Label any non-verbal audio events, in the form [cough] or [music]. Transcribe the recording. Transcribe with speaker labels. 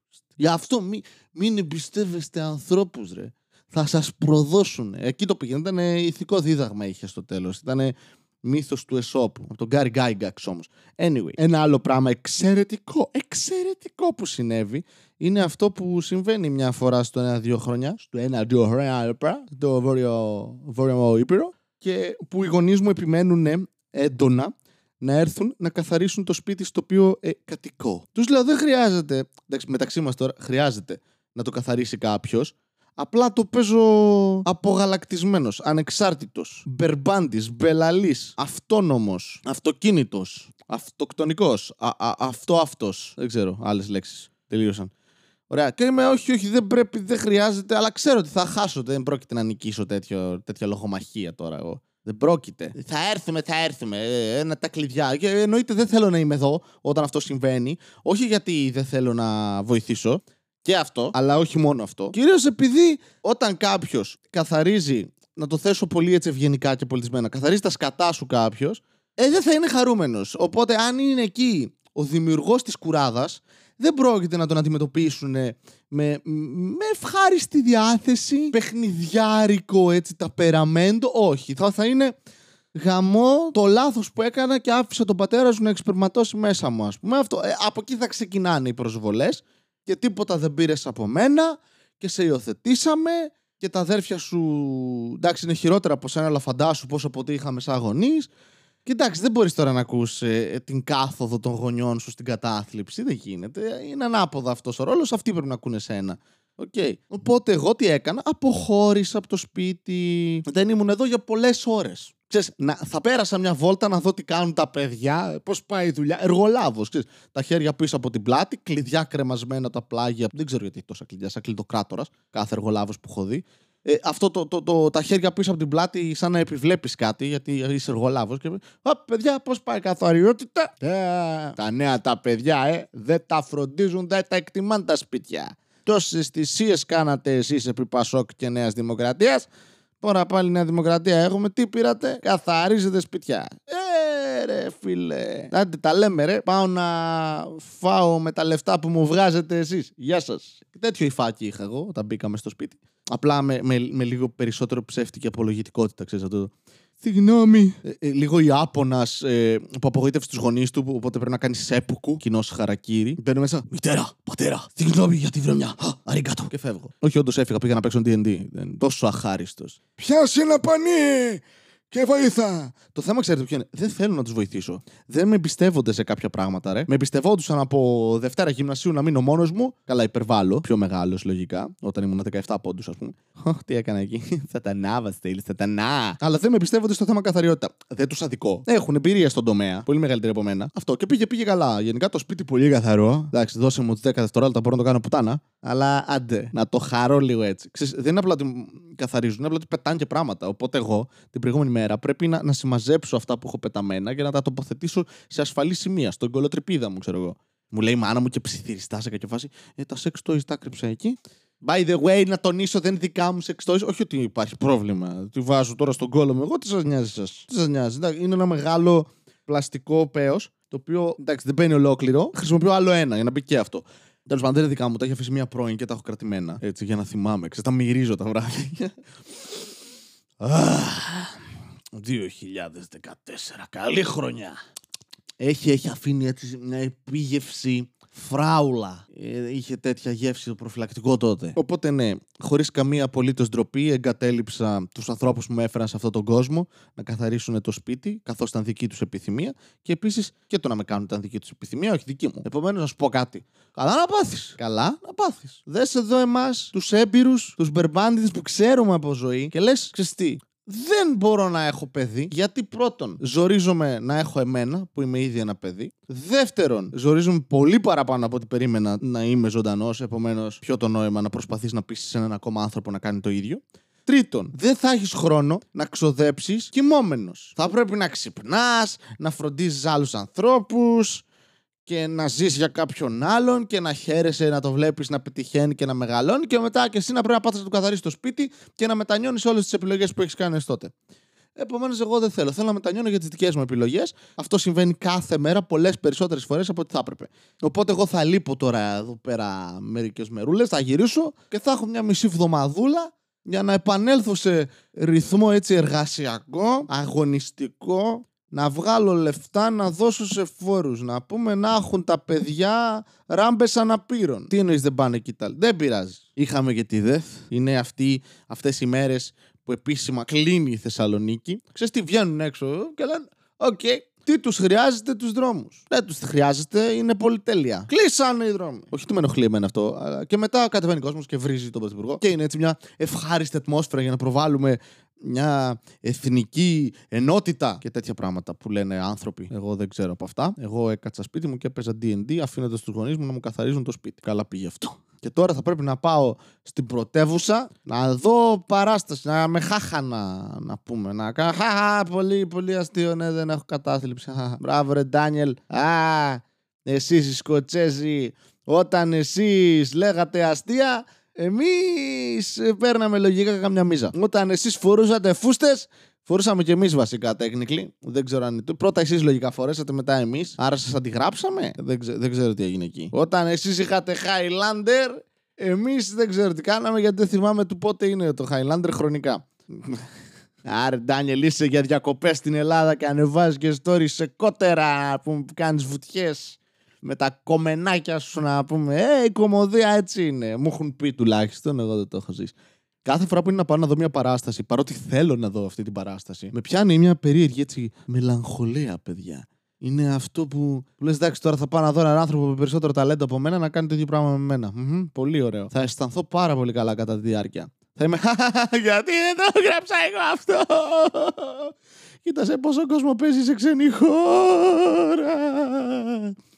Speaker 1: Γι' αυτό μην, μην εμπιστεύεστε ανθρώπους ρε. Θα σας προδώσουν. Εκεί το πήγαινε. Ήταν ηθικό δίδαγμα είχε στο τέλος. Ήταν μύθος του Εσώπου. Από τον Γκάρι Γκάιγκαξ όμως. Anyway, ένα άλλο πράγμα εξαιρετικό, εξαιρετικό που συνέβη είναι αυτό που συμβαίνει μια φορά στο ένα-δύο χρόνια, στο ένα-δύο χρόνια, το βόρειο Ήπειρο, και που οι γονείς μου επιμένουν έντονα να έρθουν να καθαρίσουν το σπίτι στο οποίο ε, κατοικώ. Τους λέω: Δεν χρειάζεται. Εντάξει, μεταξύ μας τώρα χρειάζεται να το καθαρίσει κάποιος. Απλά το παίζω απογαλακτισμένος, ανεξάρτητος, μπερμπάντης, μπελαλής, αυτόνομος, αυτοκίνητος, αυτοκτονικός, αυτό αυτό. Δεν ξέρω άλλες λέξεις. Τελείωσαν. Ωραία. Και είμαι, όχι, όχι, δεν πρέπει, δεν χρειάζεται, αλλά ξέρω ότι θα χάσω. Δεν πρόκειται να νικήσω τέτοιο, τέτοια λογομαχία τώρα εγώ. Δεν πρόκειται. Θα έρθουμε, θα έρθουμε. Ένα ε, τα κλειδιά. Και εννοείται δεν θέλω να είμαι εδώ όταν αυτό συμβαίνει. Όχι γιατί δεν θέλω να βοηθήσω. Και αυτό, αλλά όχι μόνο αυτό. Κυρίως επειδή όταν κάποιος καθαρίζει, να το θέσω πολύ έτσι ευγενικά και πολιτισμένα, καθαρίζει τα σκατά σου κάποιος, ε, δεν θα είναι χαρούμενος. Οπότε αν είναι εκεί ο δημιουργός της κουράδας, δεν πρόκειται να τον αντιμετωπίσουν με, με ευχάριστη διάθεση, παιχνιδιάρικο έτσι ταπεραμέντο. Όχι, θα, θα είναι γαμό το λάθος που έκανα και άφησα τον πατέρα σου να εξπερματώσει μέσα μου, ας πούμε. Αυτό, ε, από εκεί θα ξεκινάνε οι προσβολές και τίποτα δεν πήρες από μένα και σε υιοθετήσαμε και τα αδέρφια σου εντάξει είναι χειρότερα από σένα αλλά φαντάσου πόσο ποτέ είχαμε σαν γονείς και εντάξει, δεν μπορείς τώρα να ακούς ε, την κάθοδο των γονιών σου στην κατάθλιψη. Δεν γίνεται. Είναι ανάποδα αυτός ο ρόλος. Αυτοί πρέπει να ακούνε σένα. Okay. Οπότε εγώ τι έκανα, αποχώρησα από το σπίτι. Δεν ήμουν εδώ για πολλές ώρες. Ξέρεις, να, θα πέρασα μια βόλτα να δω τι κάνουν τα παιδιά, πώς πάει η δουλειά. Εργολάβος, τα χέρια πίσω από την πλάτη, κλειδιά κρεμασμένα τα πλάγια. Δεν ξέρω γιατί τόσα κλειδιά, σαν κλειδοκράτορας, κάθε εργολάβος που έχω δει. Ε, αυτό το, το, το, τα χέρια πίσω από την πλάτη, σαν να επιβλέπεις κάτι, γιατί είσαι εργολάβος. Και Ω, παιδιά, πώς πάει η καθαριότητα; Ε, τα νέα τα παιδιά, ε, δεν τα φροντίζουν, δεν τα εκτιμάνε τα σπίτια. Τόσες θυσίες κάνατε εσείς επί Πασόκ και Νέας Δημοκρατίας. Τώρα πάλι Νέα Δημοκρατία έχουμε. Τι πήρατε, καθαρίζετε σπιτιά. Ε, ρε φίλε. Άντε τα λέμε ρε. Πάω να φάω με τα λεφτά που μου βγάζετε εσείς. Γεια σας. Τέτοιο υφάκι είχα εγώ όταν μπήκαμε στο σπίτι. Απλά με, με, με λίγο περισσότερο ψεύτικη απολογητικότητα, ξέρεις αυτό. Συγγνώμη. Ε, ε, λίγο Ιάπωνας ε, που απογοήτευσε τους γονείς του, οπότε πρέπει να κάνει σέπουκου, κοινό χαρακτήρι. Μπαίνω μέσα. Μητέρα, πατέρα, συγγνώμη για τη βρωμιά. Αριγκάτο. Και φεύγω. Όχι, όντως έφυγα, πήγα να παίξω DD. Τόσο αχάριστος. Πιάσε ένα πανί! Και βοήθα. Το θέμα, ξέρετε ποιο είναι; Δεν θέλω να τους βοηθήσω. Δεν με εμπιστεύονται σε κάποια πράγματα, ρε. Με εμπιστευόντουσαν από Δευτέρα γυμνασίου να μείνω μόνος μου. Καλά, υπερβάλλω. Πιο μεγάλος, λογικά. Όταν ήμουν 17 πόντους, ας πούμε. Τι έκανα εκεί. [laughs] Σατανά, Βασίλη, σατανά. Αλλά δεν με εμπιστεύονται στο θέμα καθαριότητα. Δεν τους αδικό. Έχουν εμπειρία στον τομέα. Πολύ μεγαλύτερη από μένα. Αυτό και πήγε, πήγε καλά. Γενικά το σπίτι πολύ καθαρό. Εντάξει, δώσε μου 10 δευτερόλεπτα, μπορώ να το κάνω πουτάνα. Αλλά άντε, να το χαρώ λίγο έτσι. Ξέρεις, δεν είναι απλά ότι καθαρίζουν, είναι απλά ότι πετάνε και πράγματα. Οπότε εγώ την προηγούμενη μέρα πρέπει να, να συμμαζέψω αυτά που έχω πεταμένα και να τα τοποθετήσω σε ασφαλή σημεία, στον κολοτρυπίδα μου, ξέρω εγώ. Μου λέει η μάνα μου και ψιθυριστά σε κάποια φάση. Ε, τα sex toys τα κρύψα εκεί. By the way, να τονίσω, δεν είναι δικά μου sex toys. Όχι ότι υπάρχει πρόβλημα. Τη βάζω τώρα στον κόλλο μου. Εγώ τι σας νοιάζει σας; Τι σας νοιάζει; Είναι ένα μεγάλο πλαστικό πέος το οποίο εντάξει δεν μπαίνει ολόκληρο. Χρησιμοποιώ άλλο ένα για να μπει και αυτό. Τέλος πάντων, δεν είναι δικά μου. Τα έχει αφήσει μία πρώην και τα έχω κρατημένα. Έτσι, για να θυμάμαι. Ξέρετε, τα μυρίζω τα βράδια. 2014. Καλή χρονιά. Έχει, έχει αφήνει έτσι μια επίγευση φράουλα. Ε, είχε τέτοια γεύση το προφυλακτικό τότε. Οπότε ναι, χωρίς καμία απολύτως ντροπή, εγκατέλειψα τους ανθρώπους που με έφεραν σε αυτόν τον κόσμο να καθαρίσουν το σπίτι, καθώς ήταν δική τους επιθυμία και επίσης και το να με κάνουν ήταν δική τους επιθυμία, όχι δική μου. Επομένως, να σου πω κάτι. Καλά να πάθεις. Καλά να πάθεις. Δες εδώ εμάς, τους έμπειρους, τους μπερμπάντιδες που ξέρουμε από ζωή και λες, ξεστή, δεν μπορώ να έχω παιδί γιατί πρώτον ζορίζομαι να έχω εμένα που είμαι ήδη ένα παιδί. Δεύτερον, ζορίζομαι πολύ παραπάνω από ό,τι περίμενα να είμαι ζωντανός. Επομένως, ποιο το νόημα να προσπαθείς να πείσει έναν ακόμα άνθρωπο να κάνει το ίδιο. Τρίτον, δεν θα έχεις χρόνο να ξοδέψεις κοιμόμενος. Θα πρέπει να ξυπνάς, να φροντίζεις άλλους ανθρώπους, και να ζεις για κάποιον άλλον και να χαίρεσαι να το βλέπεις να πετυχαίνει και να μεγαλώνει και μετά και εσύ να πρέπει να πάθεις να του καθαρίσει το σπίτι και να μετανιώνεις όλες τις επιλογές που έχεις κάνει τότε. Επομένως, εγώ δεν θέλω. Θέλω να μετανιώνω για τις δικές μου επιλογές. Αυτό συμβαίνει κάθε μέρα, πολλές περισσότερες φορές από ό,τι θα έπρεπε. Οπότε, εγώ θα λείπω τώρα εδώ πέρα μερικές μερούλες, θα γυρίσω και θα έχω μια μισή βδομαδούλα για να επανέλθω σε ρυθμό έτσι εργασιακό, αγωνιστικό, να βγάλω λεφτά να δώσω σε φόρους, να πούμε να έχουν τα παιδιά ράμπες αναπήρων. Τι εννοείς δεν πάνε εκεί τα Δεν πειράζει. Είχαμε και τη ΔΕΘ. Είναι αυτοί, αυτές οι μέρες που επίσημα κλείνει η Θεσσαλονίκη. Ξέρεις τι βγαίνουν έξω και λένε «Οκ, τι τους χρειάζεται τους δρόμους; Δεν τους χρειάζεται, είναι πολυτέλεια. Κλείσανε οι δρόμοι. Όχι, τι με ενοχλεί εμένα αυτό. Και μετά κατεβαίνει ο κόσμος και βρίζει τον Πρωθυπουργό. Και είναι έτσι μια ευχάριστη ατμόσφαιρα για να προβάλλουμε μια εθνική ενότητα και τέτοια πράγματα που λένε άνθρωποι. Εγώ δεν ξέρω από αυτά. Εγώ έκατσα σπίτι μου και έπαιζα DD αφήνοντας τους γονείς μου να μου καθαρίζουν το σπίτι. Καλά πήγε αυτό. Και τώρα θα πρέπει να πάω στην πρωτεύουσα να δω παράσταση, να με χάχανα να πούμε. Να κάνω χαχα, πολύ, πολύ αστείο, ναι, δεν έχω κατάθλιψη. Μπράβο ρε Ντάνιελ. Α, εσείς οι Σκοτσέζοι, όταν εσείς λέγατε αστεία, Εμείς ε, παίρναμε λογικά καμιά μίζα. Όταν εσείς φορούσατε φούστες, φορούσαμε κι εμείς βασικά τέκνικλι. Δεν ξέρω αν είναι. Πρώτα εσείς λογικά φορέσατε, μετά εμείς. Άρα σας αντιγράψαμε; Δεν, ξέ, δεν ξέρω τι έγινε εκεί. Όταν εσείς είχατε Highlander, εμείς δεν ξέρω τι κάναμε γιατί δεν θυμάμαι του πότε είναι το Highlander χρονικά. [laughs] Άρε, Ντάνιελ, είσαι για διακοπές στην Ελλάδα και ανεβάζεις και stories σε κότερα που κάνεις βουτιές με τα κομμενάκια σου να πούμε Ε, η κομμωδία έτσι είναι. Μου έχουν πει τουλάχιστον, εγώ δεν το έχω ζήσει. Κάθε φορά που είναι να πάω να δω μια παράσταση, παρότι θέλω να δω αυτή την παράσταση, με πιάνει μια περίεργη έτσι μελαγχολία, παιδιά. Είναι αυτό που, που λες εντάξει τώρα θα πάω να δω έναν άνθρωπο με περισσότερο ταλέντο από μένα να κάνει το ίδιο πράγμα με μένα. Μμμ, πολύ ωραίο. Θα αισθανθώ πάρα πολύ καλά κατά τη διάρκεια. Θα είμαι γιατί δεν το γράψα εγώ αυτό; Κοίτασε πόσο κόσμο παίζει σε ξένη χώρα.